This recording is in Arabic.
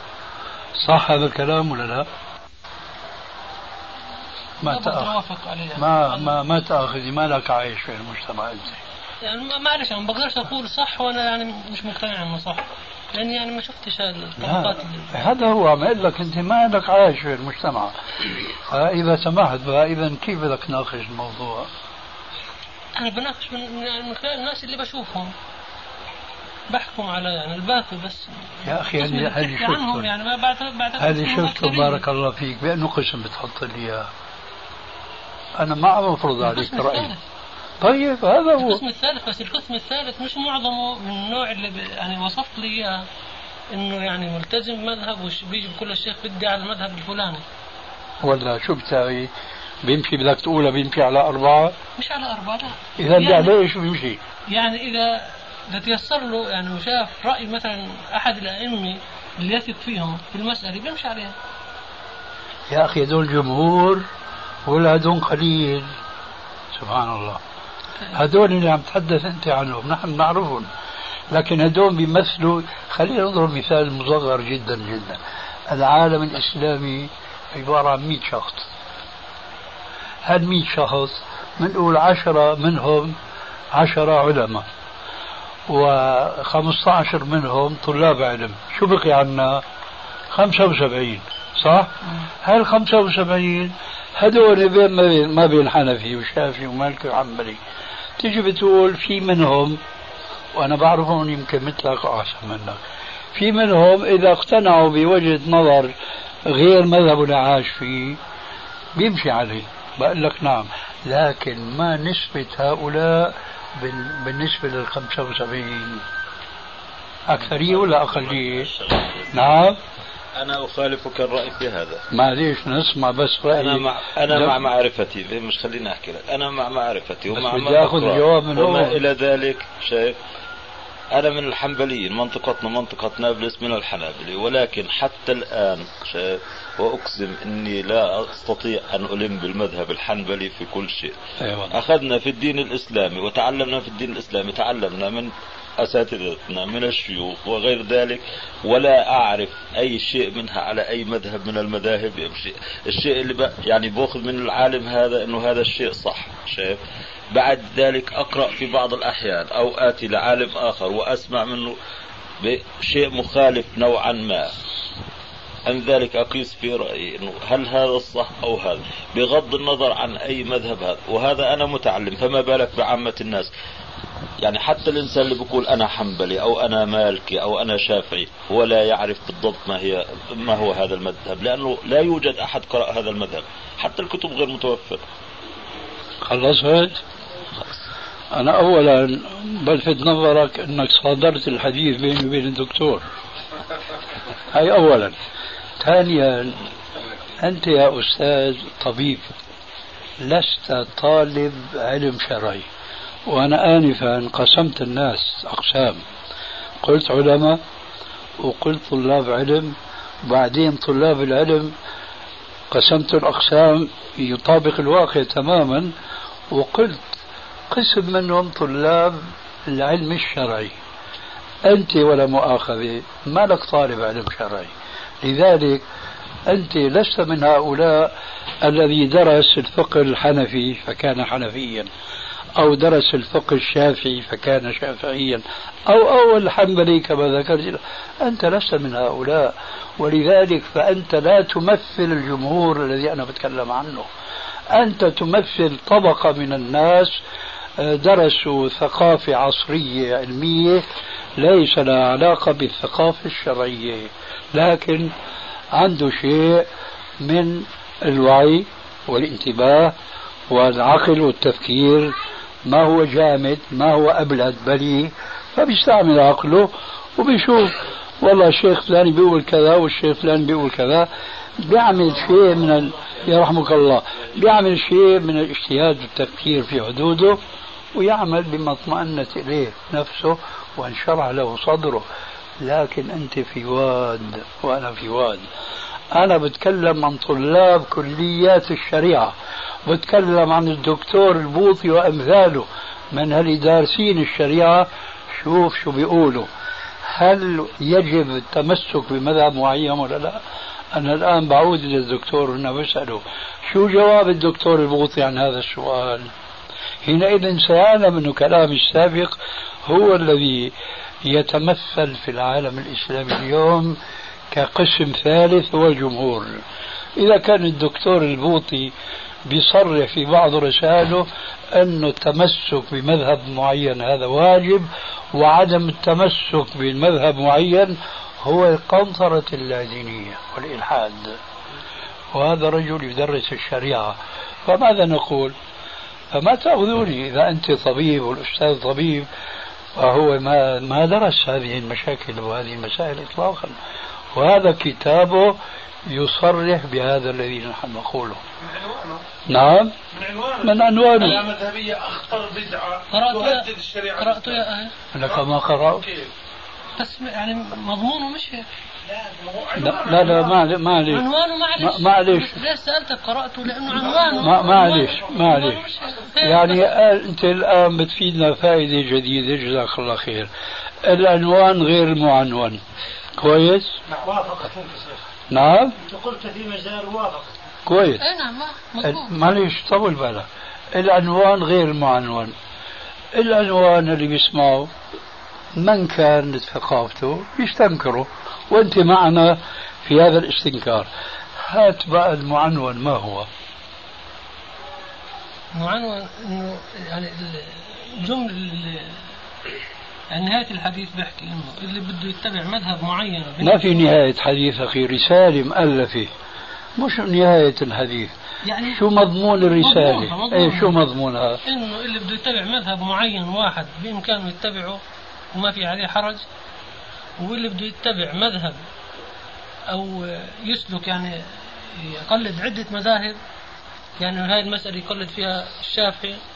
صح هذا الكلام ولا لا؟ ما تأخذ ما ما ما تأخذي ما لك عايش في المجتمع أنت. يعني معلش أنا ما بقدرش أقول صح وأنا يعني مش مقتنع إنه صح. لأني يعني ما شفتش الطبقات. هذا هو عم أقول لك أنت ما لك عايش في المجتمع. فاذا سمحت إذا كيف بدك تناقش الموضوع؟ أنا بناقش من, من خلال الناس اللي بشوفهم. بحكم على يعني الباقي بس. يا أخي هذه شفته يعني ما بعد هذه شفته بارك الله فيك. بانه قسم بتحط لي اياه أنا ما عم أفرض عليك رأيي. طيب هذا هو. القسم الثالث بس القسم الثالث مش معظمه من النوع اللي يعني وصفت لي إياه إنه يعني ملتزم مذهب وبيجي بكل الشيخ بدي على المذهب الفلاني. ولا شو بتاعي بيمشي بدك تقولها بيمشي على أربعة؟ مش على أربعة لا. إذا يعني عليه إيش بيمشي؟ يعني إذا إذا تيسر له يعني وشاف رأي مثلا أحد الأئمة اللي يثق فيهم في المسألة بيمشي عليها. يا أخي هذول جمهور ولا هذول قليل. سبحان الله. هذول اللي عم تحدث أنت عنهم نحن نعرفهم لكن هذول بيمثلوا خلينا نضرب مثال مصغر جدا جدا. العالم الإسلامي عبارة عن 100 شخص. هال 100 شخص بنقول عشرة منهم عشرة علماء و15 منهم طلاب علم. شو بقي عنا؟ 75 صح؟ هال 75 هدول بين ما بين ما بين حنفي وشافعي ومالكي وحنبلي. تيجي بتقول في منهم وأنا بعرفهم يمكن مثلك واحسن منك. في منهم إذا اقتنعوا بوجهة نظر غير مذهب عاش فيه بيمشي عليه. بقول لك نعم لكن ما نسبة هؤلاء بالنسبة لل 75 أكثرية ولا أقلية؟ نعم. أنا أخالفك الرأي في هذا. معليش نسمع بس رأيي أنا مع أنا مع معرفتي مش خليني أحكي لك. أنا مع معرفتي ومع بدي آخذ الجواب من وما إلى ذلك شايف أنا من الحنبليين منطقتنا منطقة نابلس من الحنابلة. ولكن حتى الآن شايف وأقسم أني لا أستطيع أن ألم بالمذهب الحنبلي في كل شيء. أيوة. أخذنا في الدين الإسلامي وتعلمنا في الدين الإسلامي تعلمنا من أساتذتنا من الشيوخ وغير ذلك ولا أعرف أي شيء منها على أي مذهب من المذاهب. يمشي الشيء اللي يعني بأخذ من العالم هذا أنه هذا الشيء صح شايف؟ بعد ذلك أقرأ في بعض الأحيان أو آتي لعالم آخر وأسمع منه بشيء مخالف نوعا ما. عن ذلك أقيس في رأيي أنه هل هذا الصح أو هذا؟ بغض النظر عن أي مذهب هذا. وهذا أنا متعلم فما بالك بعامة الناس؟ يعني حتى الإنسان اللي بيقول أنا حنبلي أو أنا مالكي أو أنا شافعي هو لا يعرف بالضبط ما هي ما هو هذا المذهب لأنه لا يوجد أحد قرأ هذا المذهب حتى الكتب غير متوفرة. خلصت؟ أنا أولا بلفت نظرك أنك صادرت الحديث بيني وبين الدكتور. هاي أولا. ثانيا أنت يا أستاذ طبيب لست طالب علم شرعي. وأنا آنفا قسمت الناس أقسام. قلت علماء وقلت طلاب علم وبعدين طلاب العلم قسمت الأقسام يطابق الواقع تماما وقلت قسم منهم طلاب العلم الشرعي. أنت ولا مؤاخذة ما لك طالب علم شرعي. لذلك أنت لست من هؤلاء الذي درس الفقه الحنفي فكان حنفيا. أو درس الفقه الشافعي فكان شافعيا أو أو الحنبلي كما ذكرت أنت لست من هؤلاء. ولذلك فأنت لا تمثل الجمهور الذي أنا بتكلم عنه. أنت تمثل طبقة من الناس آه، درسوا ثقافة عصرية علمية ليس لها علاقة بالثقافة الشرعية لكن عنده شيء من الوعي والانتباه والعقل والتفكير ما هو جامد ما هو أبلد بلي فبيستعمل عقله وبيشوف والله الشيخ فلان بيقول كذا والشيخ فلان بيقول كذا بيعمل شيء من ال... يرحمك الله بيعمل شيء من الاجتهاد والتفكير في حدوده ويعمل بما اطمأنت إليه نفسه وانشرح له صدره. لكن أنت في واد وأنا في واد. أنا بتكلم عن طلاب كليات الشريعة بتكلم عن الدكتور البوطي وأمثاله من اللي دارسين الشريعة شوف شو بيقولوا هل يجب التمسك بمذهب معين ولا لا؟ أنا الآن بعود إلى الدكتور هنا بسأله شو جواب الدكتور البوطي عن هذا السؤال؟ حينئذ سيعلم أن كلامي السابق هو الذي يتمثل في العالم الإسلامي اليوم كقسم ثالث هو الجمهور. إذا كان الدكتور البوطي بيصرح في بعض رسائله أن التمسك بمذهب معين هذا واجب وعدم التمسك بمذهب معين هو القنطرة اللادينية والإلحاد. وهذا رجل يدرس الشريعة. فماذا نقول؟ فما تأخذوني إذا أنت طبيب والأستاذ طبيب فهو ما ما درس هذه المشاكل وهذه المسائل إطلاقا. وهذا كتابه يصرح بهذا الذي نحن نقوله. نعم. من عنوانه. من عنوانه اللامذهبية أخطر بدعة قرأت تهدد الشريعة قرأت يا أهل لك ما قرأت. كيف؟ بس يعني مضمونه مش ما لا. لا, لا ما معلش عنوانه معلش ما-. بس ليش سألتك قرأته؟ لأنه عنوانه. ما عنوانه- عنوانه مش هيك. يعني أنت الآن بتفيدنا فائدة جديدة. جزاك الله خير. العنوان غير المعنون. كويس؟ وافقت انت شيخ. نعم. أنت قلت في مجال وافقت. كويس. اي نعم مضبوط معلش طول بالك. العنوان غير المعنون العنوان اللي بيسمعه من كانت ثقافته يستنكره وأنت معنا في هذا الاستنكار. هات بقى المعنون ما هو؟ معنون إنه يعني الجمله اللي نهاية الحديث بيحكي إنه اللي بده يتبع مذهب معين. ما في نهاية حديث أخي رسالة مؤلفة. مش نهاية الحديث. يعني شو مضمون الرسالة؟ مضمونها- مضمونها. إيه شو مضمونها إنه اللي بده يتبع مذهب معين واحد بإمكانه يتبعه وما في عليه حرج واللي بده يتبع مذهب أو يسلك يعني يقلد عدة مذاهب. يعني هاي المسألة يقلد فيها الشافعي